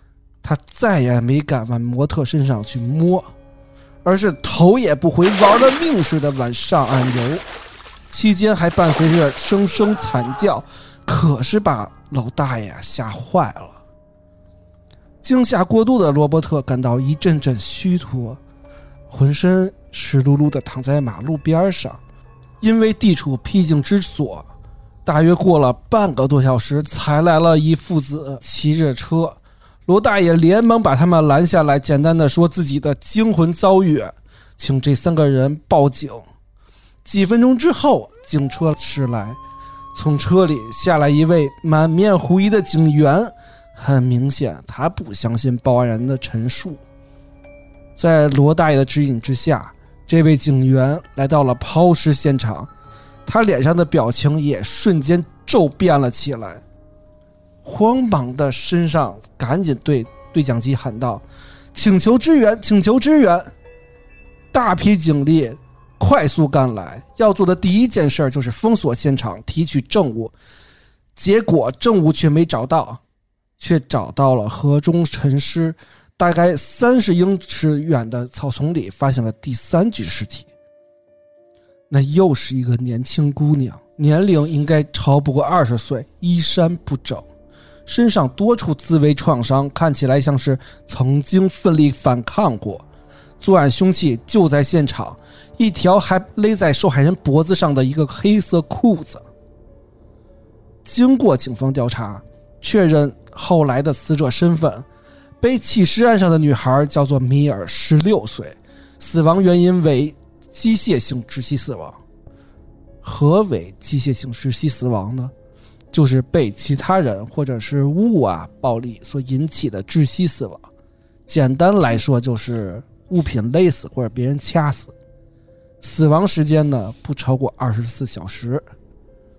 他再也没敢往模特身上去摸，而是头也不回，玩了命似的往上岸游，期间还伴随着声声惨叫，可是把老大爷吓坏了。惊吓过度的罗伯特感到一阵阵虚脱，浑身湿漉漉的躺在马路边儿上。因为地处僻静之所，大约过了半个多小时，才来了一父子骑着车。罗大爷连忙把他们拦下来，简单的说自己的惊魂遭遇，请这三个人报警。几分钟之后，警车驶来，从车里下来一位满面狐疑的警员。很明显，他不相信报案人的陈述。在罗大爷的指引之下，这位警员来到了抛尸现场，他脸上的表情也瞬间骤变了起来。慌忙的身上赶紧对对讲机喊道：“请求支援，请求支援！”大批警力快速赶来，要做的第一件事就是封锁现场，提取证物。结果证物却没找到，却找到了河中沉尸，大概三十英尺远的草丛里发现了第三具尸体。那又是一个年轻姑娘，年龄应该超不过二十岁，衣衫不整，身上多处自为创伤，看起来像是曾经奋力反抗过。作案凶器就在现场，一条还勒在受害人脖子上的一个黑色裤子。经过警方调查，确认后来的死者身份，被弃尸案上的女孩叫做米尔，十六岁，死亡原因为机械性窒息死亡。何为机械性窒息死亡呢？就是被其他人或者是物啊暴力所引起的窒息死亡。简单来说，就是物品勒死或者别人掐死。死亡时间呢不超过二十四小时。